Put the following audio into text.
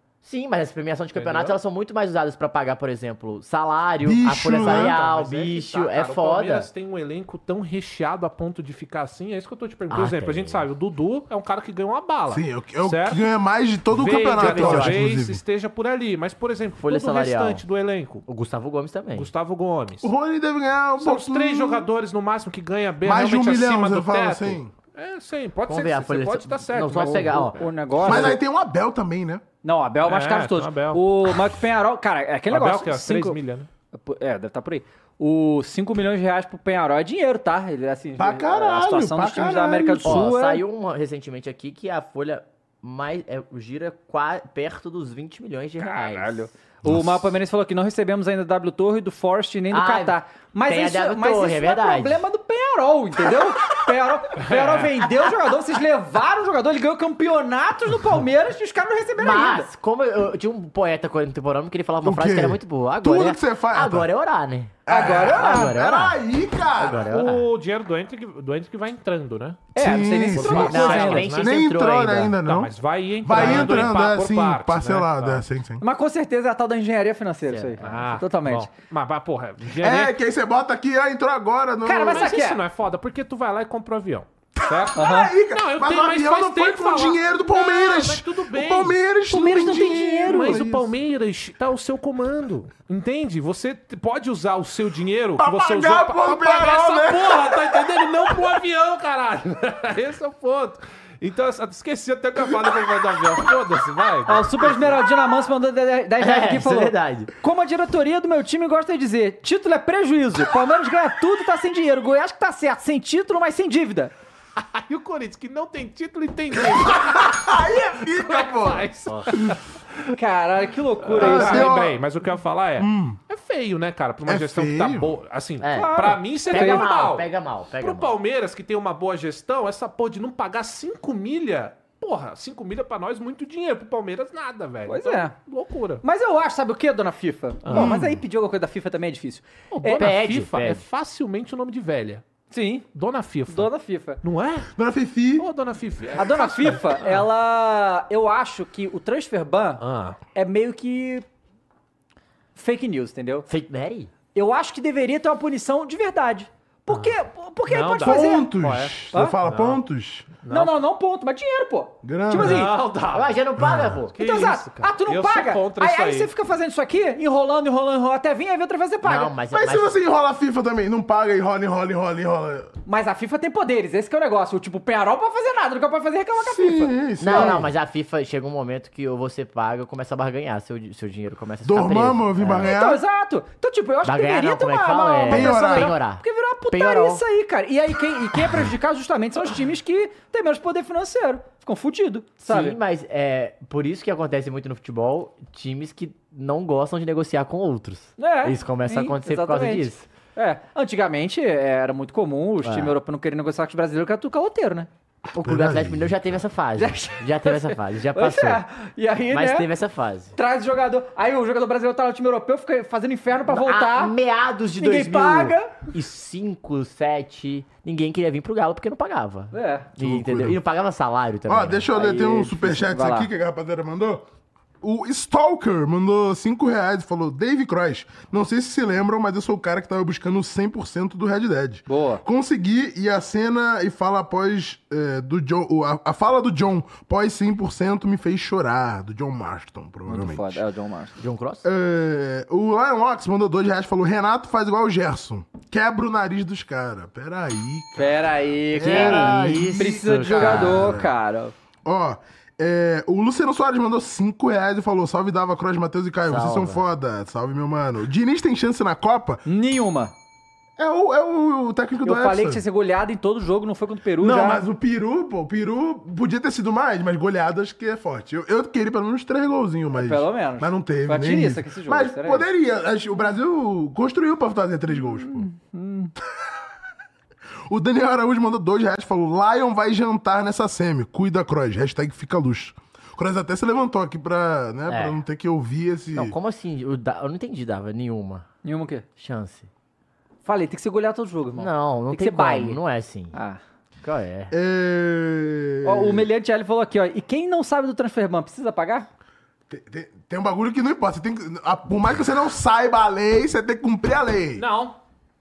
Sim, mas as premiações de campeonatos Entendeu? elas são muito mais usadas pra pagar, por exemplo, salário, Bicho, né? apoio Mas é que tá, bicho, cara, é O foda. Palmeiras tem um elenco tão recheado a ponto de ficar assim, é isso que eu tô te perguntando. Ah, Por exemplo, a tem. gente sabe, o Dudu é um cara que ganhou uma bala. Sim, eu, eu certo? ganho mais de todo o Verde, campeonato, eu acho, talvez inclusive. esteja por ali, mas, por exemplo, Folha todo salarial. o restante do elenco, O Gustavo Gomes também. Gustavo Gomes. O Rony deve ganhar um São os três pouquinho. jogadores no máximo que ganha bem, Mais de um realmente milhão, acima você do fala teto. assim. É, sim, pode Vamos ser, ver a você folha- pode estar certo. Não, só mas pegar, ó. O negócio. Mas aí tem o Abel também, né? Não, Abel é o mais É, caro de todos. tem o Abel. O Marco Penharol, cara, é aquele Abel, negócio. que é 3 cinco- milha, né? É, deve estar por aí. O 5 milhões de reais pro Penharol é dinheiro, tá? Ele, assim, Pra a caralho, situação pra dos times da caralho. América do Sul. Ó, é- saiu uma recentemente aqui que é a folha mais é, gira qua- perto dos 20 milhões de reais. Caralho. O Mapa Palmeirense falou que não recebemos ainda da W Torre, do Forest nem do Ah, Catar. Mas tem a isso, W mas Torre, isso é não é verdade. problema do Penharol, entendeu? Penharol, Penharol vendeu o jogador, vocês levaram o jogador, ele ganhou campeonatos no Palmeiras e os caras não receberam ainda. Mas, como eu, eu tinha um poeta contemporâneo que ele falava uma O frase quê? que era muito boa. Agora Tudo é, que você Ah, tá. faz- Agora é orar, né? Ah, Agora é orar. Agora é orar. Peraí, cara! Agora é orar. O dinheiro do Hendrick, do Hendrick vai entrando, né? É, não sei nem se Sim, entrou uma sim. coisa Não, ainda. realmente. Nem entrou entrou né, ainda, É, não. Tá, mas vai entrando, Vai em entrando, par- é por assim, partes, né? parcelado, Tá. é sim, sim. Mas com certeza é a tal da engenharia financeira, isso aí. Ah, Totalmente. bom. Mas, mas, porra, engenharia É, que aí você bota aqui, ah, entrou agora no... Cara, mas Mas Sabe que isso é? não é foda, porque tu vai lá e compra o avião. Certo? Peraí, cara, Não, eu mas tenho, o mas avião faz não foi tempo com falar. o dinheiro do Não, Palmeiras. mas tudo bem. O Palmeiras, Palmeiras não tem dinheiro. Mas é o isso. Palmeiras tá ao seu comando, entende? Você t- pode usar o seu dinheiro Pra que você pagar usou pro pagar essa Alberão, né? porra, tá entendendo? Não pro avião, caralho. Esse é o ponto. Então, essa- esqueci até que eu falei pra falar do avião. Foda-se, vai. Ó, o Super Esmeraldina Manso mandou 10 reais É, aqui e isso é falou. verdade. Como a diretoria do meu time gosta de dizer, título é prejuízo. Palmeiras ganha tudo e tá sem dinheiro. Goiás que tá certo, sem título, mas sem dívida. E o Corinthians, que não tem título e tem dívida. Aí é fica, pô. Faz. Caralho, que loucura Ah, isso. Ah, Deu- lembrei, mas o que eu ia falar é. É feio, né, cara? Pra uma É gestão que tá feio. boa. Assim, É. pra mim seria Pega normal. mal, pega mal, pega Pro mal. Palmeiras, que tem uma boa gestão, essa porra de não pagar 5 milha. Porra, 5 milha pra nós, muito dinheiro. Pro Palmeiras, nada, velho. Pois Então, é. Loucura. Mas eu acho, sabe o que, dona FIFA? Bom, mas aí pedir alguma coisa da FIFA também é difícil. Pô, É, Dona Ah. pede, FIFA é pede. facilmente o nome de velha. sim, Dona FIFA. dona FIFA. Não é? Dona Fifi, Ô, Dona FIFA. é. A dona FIFA, Ah. ela. Eu acho que o transfer ban Ah, é meio que. fake news, entendeu? Fake Mary? Eu acho que deveria ter uma punição de verdade. Ah. Porque, porque ele Não pode dá. fazer. pontos. Qual é? Você fala pontos? Não, não, não ponto, mas dinheiro, pô. Grana. Tipo assim, não dá. Ah, já não paga, pô. Que então isso, exato. cara. Ah, tu não Eu sou paga? contra aí, isso aí aí. você fica fazendo isso aqui, enrolando, enrolando, enrolando, até vir, aí outra vez você paga. Não, mas, é Mas mas se você enrola a FIFA também, não paga, enrola, enrola, enrola, enrola. Mas a FIFA tem poderes, esse que é o negócio. O tipo, o Penharol pode fazer nada, nunca pode fazer reclamar com a FIFA. Sim, sim. Não, não, mas a FIFA chega um momento que ou você paga, começa a barganhar, seu, di- seu dinheiro começa a ficar Dormamos, eu preso. vim É. Então, barganhar. exato. Então, tipo, eu acho que Baganhar deveria não, ter como é uma, que fala? uma, uma É, punição penhorar. melhor. Porque virou uma putaria Penhorar. isso aí, cara. E aí, quem, e quem é prejudicado justamente são os times que têm menos poder financeiro. Ficam fudidos, sabe? Sim, mas é por isso que acontece muito no futebol times que não gostam de negociar com outros. É, isso começa a sim, acontecer por causa exatamente. disso. É, antigamente é, era muito comum os times europeus não quererem negociar com os brasileiros, que era tudo caloteiro, né? o Clube Atlético Mineiro já teve essa fase. Já- Já, teve essa fase, já Pois passou. é. E aí, Mas né? teve essa fase. Traz o jogador. Aí o jogador brasileiro tá no time europeu, fica fazendo inferno Ah, pra voltar. A meados de Ninguém 2005, paga. 2005, 7, ninguém queria vir pro Galo porque não pagava. É. E, entendeu? E não pagava salário também. né? Ó, deixa eu ler, Aí, tem uns difícil. superchats Vai lá. aqui que a rapaziada mandou. O Stalker mandou 5 reais e falou: Dave Cross, não sei se se lembram, mas eu sou o cara que tava buscando 100% do Red Dead. Boa. Consegui e a cena e fala após. eh, do John, o- a, a fala do John pós 100% me fez chorar, do John Marston, provavelmente. Foda, é o John Marston. John Cross? É, o Lion Ox mandou dois reais e falou: Renato faz igual o Gerson. Quebra o nariz dos caras. Peraí. Pera aí, Que cara. isso, Precisa de cara. jogador, cara. Ó, é, o Luciano Soares mandou cinco reais e falou: Salve Dava, Cross, Matheus e Caio. Vocês são Salve. foda. Salve, meu mano. O Diniz tem chance na Copa? Nenhuma. É o, é o técnico Eu do falei que Edson. tinha ser goleado em todo jogo, não foi contra o Peru Não, já. mas o Peru, pô, o Peru podia ter sido mais, mas goleado acho que é forte. Eu, eu queria pelo menos três golzinhos, mas. Pelo menos. Mas não teve. Foi a nem tiriça isso. que esse jogo, mas será? poderia. acho- O Brasil construiu pra fazer três gols, pô. Hum, o Daniel Araújo mandou dois reais e falou: Lion vai jantar nessa semi. Cuida, Croz. Hashtag fica luxo. O Croz até se levantou aqui pra, né, É. pra não ter que ouvir esse. Não, como assim? O Da- Eu não entendi, Dava, nenhuma Nenhuma o quê? chance. Falei, tem que ser goleado todo jogo, irmão. Não, não tem, que ser como, baile. não é assim. Ah. Qual é? É... Ó, o Meliantelli falou aqui, ó. E quem não sabe do Transferban, precisa pagar? Tem, tem- tem um bagulho que não importa. Você tem que- a- por mais que você não saiba a lei, você tem que cumprir a lei. Não.